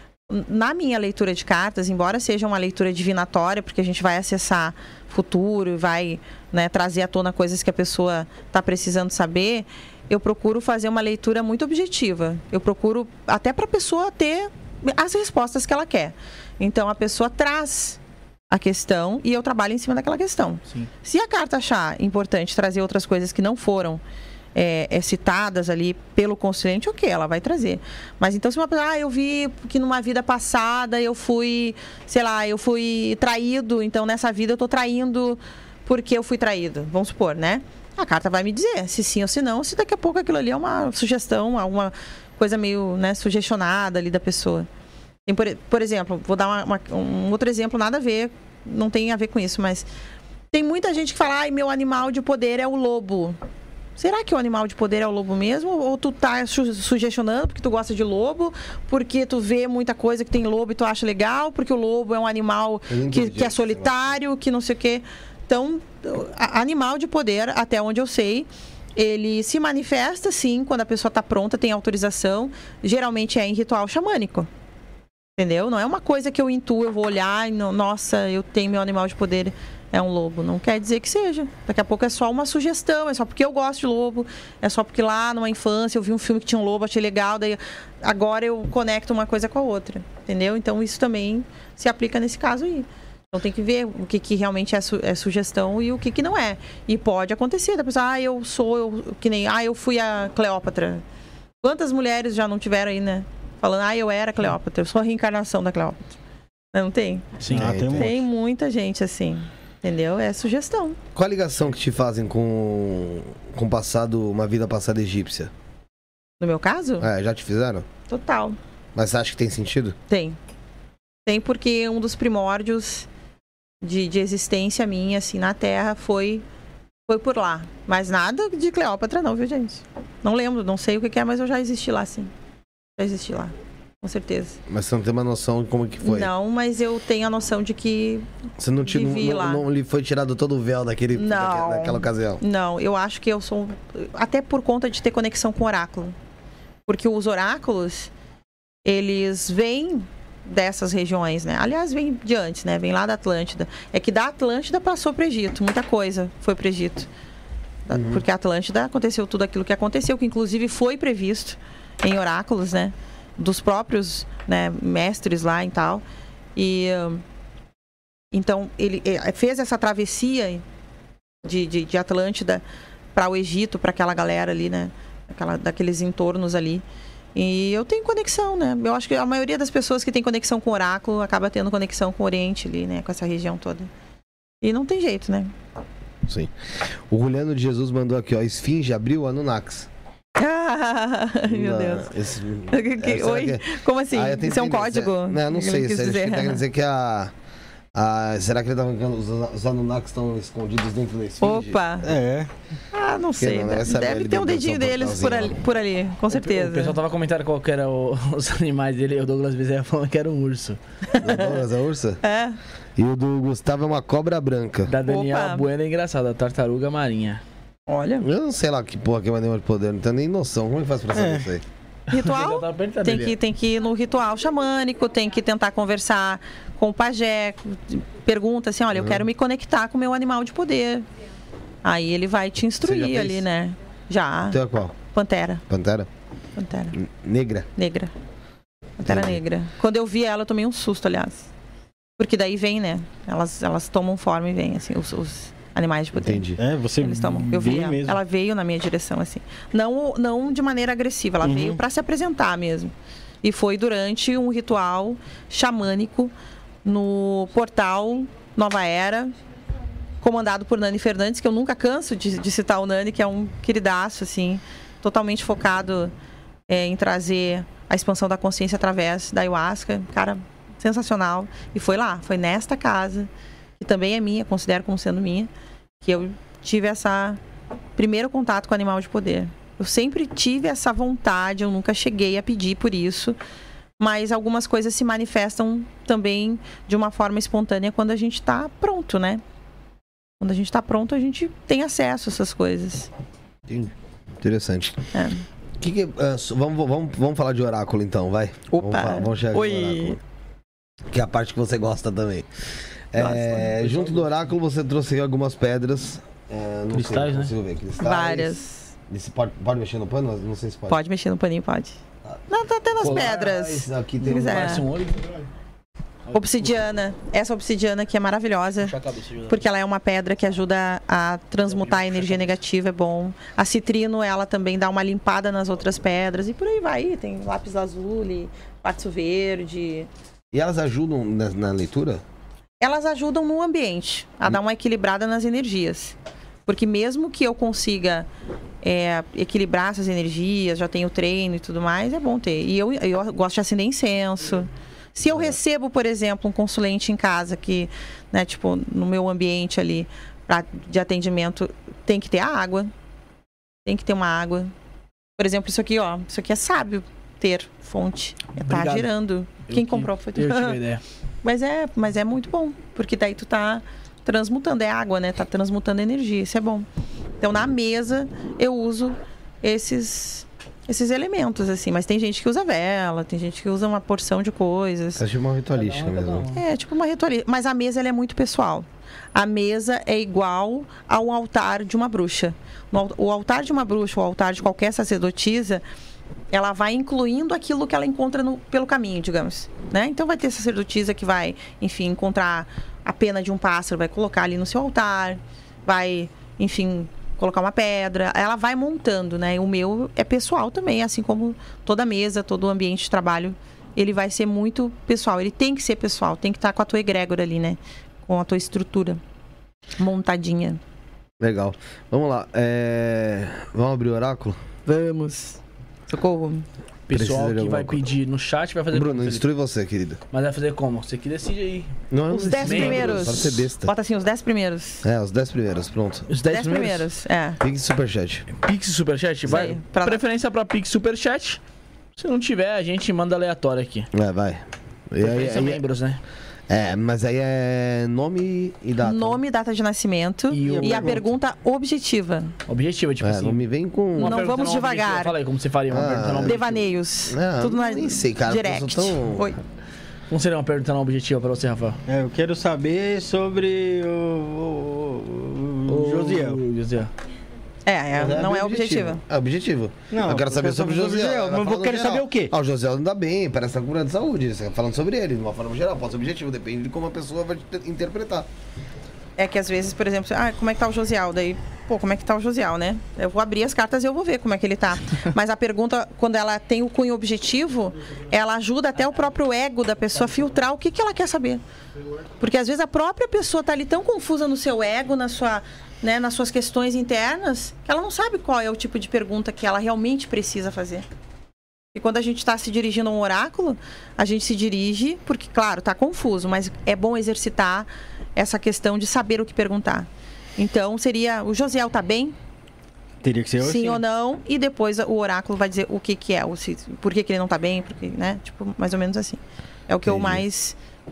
Na minha leitura de cartas, embora seja uma leitura divinatória, porque a gente vai acessar futuro e vai né, trazer à tona coisas que a pessoa está precisando saber, eu procuro fazer uma leitura muito objetiva. Eu procuro até para a pessoa ter as respostas que ela quer. Então a pessoa traz a questão e eu trabalho em cima daquela questão. Sim. Se a carta achar importante trazer outras coisas que não foram é, é, citadas ali pelo consulente, ok, ela vai trazer. Mas então, se uma pessoa, ah, eu vi que numa vida passada eu fui, sei lá, eu fui traído, então nessa vida eu tô traindo porque eu fui traído, vamos supor, né? a carta vai me dizer se sim ou se não, se daqui a pouco aquilo ali é uma sugestão, alguma coisa meio né, sugestionada ali da pessoa. Por, por exemplo, vou dar uma- uma- um outro exemplo, nada a ver, não tem a ver com isso, mas tem muita gente que fala, ai, meu animal de poder é o lobo. Será que o animal de poder é o lobo mesmo? Ou tu tá su- sugestionando porque tu gosta de lobo, porque tu vê muita coisa que tem lobo e tu acha legal, porque o lobo é um animal é que, que é solitário, que não sei o quê. Então, animal de poder, até onde eu sei, ele se manifesta sim quando a pessoa está pronta, tem autorização. Geralmente é em ritual xamânico. Entendeu? Não é uma coisa que eu intuo, eu vou olhar e, no- nossa, eu tenho meu animal de poder, é um lobo. Não quer dizer que seja. Daqui a pouco é só uma sugestão, é só porque eu gosto de lobo, é só porque lá numa infância eu vi um filme que tinha um lobo, achei legal, daí agora eu conecto uma coisa com a outra. Entendeu? Então isso também se aplica nesse caso aí. Então tem que ver o que, que realmente é, su- é sugestão e o que, que não é. E pode acontecer, da pessoa, ah, eu sou, eu, que nem, ah, eu fui a Cleópatra. Quantas mulheres já não tiveram aí, né? Falando, ah, eu era Cleópatra, eu sou a reencarnação da Cleópatra. Não tem? Sim. Ah, É, tem um. Tem muita gente assim. Entendeu? É sugestão. Qual a ligação que te fazem com com o passado, uma vida passada egípcia? No meu caso, É, já te fizeram? total. Mas você acha que tem sentido? Tem. Tem porque um dos primórdios de, de existência minha, assim, na Terra foi, foi por lá. Mas nada de Cleópatra, não, viu, gente? Não lembro, não sei o que que é, mas eu já existi lá, sim. Já existi lá. Com certeza. Mas você não tem uma noção de como que foi. Não, mas eu tenho a noção de que. Você não, não, Vivi lá. não, não lhe foi tirado todo o véu daquele, Não. daquela, daquela ocasião. Não, eu acho que eu sou. Até por conta de ter conexão com o oráculo. Porque os oráculos, eles vêm dessas regiões, né? Aliás, vem de antes, né? Vem lá da Atlântida. É que da Atlântida passou para Egito. Muita coisa foi para Egito. Da- Porque a Atlântida aconteceu tudo aquilo que aconteceu, que inclusive foi previsto em oráculos, né? Dos próprios né, mestres lá e tal. E. hum, Então, ele eh, fez essa travessia de, de, de Atlântida para o Egito, para aquela galera ali, né? Aquela, daqueles entornos ali. E eu tenho conexão, né? Eu acho que a maioria das pessoas que tem conexão com o oráculo acaba tendo conexão com o Oriente ali, né? Com essa região toda. E não tem jeito, né? Sim. O Juliano de Jesus mandou aqui, ó. Esfinge abriu Anunnakis. Ah, meu Deus. esse- é, Oi? que- Como assim? Ah, Isso é um código? Não, eu não Ele sei. quis Se, dizer. ele tá dizer que a. a- será que ele tá que os, os Anunnakis estão escondidos dentro da esfinge? Opa! É. Ah, não sei. não, né? deve ter um dedinho deles por ali, portalzinho por ali, com certeza. O pessoal tava comentando qual que era o- os animais dele e o Douglas Bezerra falando que era um urso. Do Douglas, a ursa? É, E o do Gustavo é uma cobra branca. Da Daniela Opa. Bueno é engraçada, a tartaruga marinha. Olha. Eu não sei lá que porra que é um animal de poder, não tenho nem noção. Como é que faz pra saber É. isso aí? Ritual perguntando tem que, tem que ir no ritual xamânico, tem que tentar conversar com o pajé, pergunta assim, olha, eu quero me conectar com o meu animal de poder. Aí ele vai te instruir ali, né? Já. Teu é qual? Pantera. Pantera? Pantera. N- Negra? Negra. Pantera Entendi. negra. Quando eu vi ela, eu tomei um susto, aliás. Porque daí vem, né? Elas, elas tomam forma e vêm, assim, os, os animais de poder. Entendi. É, você Eles tomam. Eu vi ela. mesmo. Ela veio na minha direção, assim. Não, não de maneira agressiva, ela Uhum. veio para se apresentar mesmo. E foi durante um ritual xamânico no portal Nova Era, comandado por Nani Fernandes, que eu nunca canso de, de citar o Nani, que é um queridaço, assim, totalmente focado é, em trazer a expansão da consciência através da ayahuasca. Cara, sensacional. E foi lá, foi nesta casa, que também é minha, considero como sendo minha, que eu tive essa primeiro contato com o animal de poder. Eu sempre tive essa vontade, eu nunca cheguei a pedir por isso, mas algumas coisas se manifestam também de uma forma espontânea quando a gente está pronto, né? Quando a gente está pronto, a gente tem acesso a essas coisas. Entendi. Interessante. É. Que que- so- vamos, vamos, vamos falar de oráculo então, vai? Vamos, Opa! fa- vamos chegar Oi! oráculo. Que é a parte que você gosta também. É, junto do oráculo você trouxe algumas pedras. é, não Cristais, sei, né? ver. Cristais. Várias. Esse pode, pode mexer no pano? Não sei se pode. Pode mexer no paninho, pode. Não, tá até nas pedras. Aqui tem um-. Parece um olho. Obsidiana. Essa obsidiana aqui é maravilhosa. Porque ela é uma pedra que ajuda a transmutar a energia negativa, é bom. A citrino, ela também dá uma limpada nas outras pedras. E por aí vai. Tem lápis azul, quartzo verde. E elas ajudam na, na leitura? Elas ajudam no ambiente, a dar uma equilibrada nas energias. Porque mesmo que eu consiga é, equilibrar essas energias, já tenho treino e tudo mais, é bom ter. E eu, eu gosto de acender incenso. Se eu recebo, por exemplo, um consulente em casa que, né, tipo, no meu ambiente ali pra, de atendimento, tem que ter água. Tem que ter uma água. Por exemplo, isso aqui, ó. Isso aqui é sábio ter fonte. É tá Obrigado. girando. Eu Quem que- comprou foi tu. Eu tive a ideia. Mas é, mas é muito bom, porque daí tu tá transmutando, é água, né? Tá transmutando energia, isso é bom. Então na mesa eu uso esses esses elementos assim, mas tem gente que usa vela, tem gente que usa uma porção de coisas. É tipo uma ritualística Cada um, cada mesmo. É, tipo uma ritualística, mas a mesa ela é muito pessoal. A mesa é igual ao altar de uma bruxa. O altar de uma bruxa, o altar de qualquer sacerdotisa, ela vai incluindo aquilo que ela encontra no- pelo caminho, digamos. Né? Então vai ter sacerdotisa que vai, enfim, encontrar a pena de um pássaro, vai colocar ali no seu altar, vai, enfim, colocar uma pedra. Ela vai montando, né? O meu é pessoal também, assim como toda mesa, todo o ambiente de trabalho, ele vai ser muito pessoal. Ele tem que ser pessoal, tem que estar com a tua egrégora ali, né? Com a tua estrutura montadinha. Legal. Vamos lá. é, Vamos abrir o oráculo? Vamos. Socorro. Pessoal Precisa de que alguma vai coisa. pedir no chat vai fazer Bruno, como, Felipe? instrui você, querida. Mas vai fazer como? Você que decide aí. Não, eu Os dez preciso, primeiros. Só ser besta. Bota assim, os 10 primeiros. É, os 10 primeiros, pronto. Os 10 10 primeiros? primeiros, é. Pix Superchat. Pix e Superchat? Vai. aí, pra lá. Preferência pra Pix e Superchat. Se não tiver, a gente manda aleatório aqui. É, vai. E aí, Preferência aí- membros, né? É, mas aí é nome e data. Nome, data de nascimento E e, a pergunta objetiva. Objetivo, tipo É, assim. não me vem com. uma Não vamos não devagar. objetiva. Fala aí como você faria uma Ah, pergunta não objetiva. Devaneios. Não, Tudo na nem sei, cara, direct. tão- Oi. Como seria uma pergunta não objetiva pra você, Rafael? É, eu quero saber sobre o, o, o, o Josiel. O Josiel. É, é, Mas não é objetivo. É objetivo. Não, eu quero saber sobre o José. Josiel, eu quero no saber o quê? Ah, o José anda bem, parece estar com problema de saúde. Você tá falando sobre ele, de uma forma geral. Pode ser objetivo, depende de como a pessoa vai te- interpretar. É que às vezes, por exemplo, ah, como é que tá o Josial? Daí, pô, como é que tá o Josial, né? Eu vou abrir as cartas e eu vou ver como é que ele tá. Mas a pergunta, quando ela tem o cunho objetivo, ela ajuda até o próprio ego da pessoa a filtrar o que, que ela quer saber. Porque às vezes a própria pessoa tá ali tão confusa no seu ego, na sua, né, nas suas questões internas, que ela não sabe qual é o tipo de pergunta que ela realmente precisa fazer. E quando a gente está se dirigindo a um oráculo, a gente se dirige, porque, claro, está confuso, mas é bom exercitar essa questão de saber o que perguntar. Então, seria: o Josiel tá bem? Teria que ser sim assim. ou não? E depois o oráculo vai dizer o que, que é, o se, por que, que ele não tá bem, porque, né? Tipo, mais ou menos assim. É o que eu Entendi. mais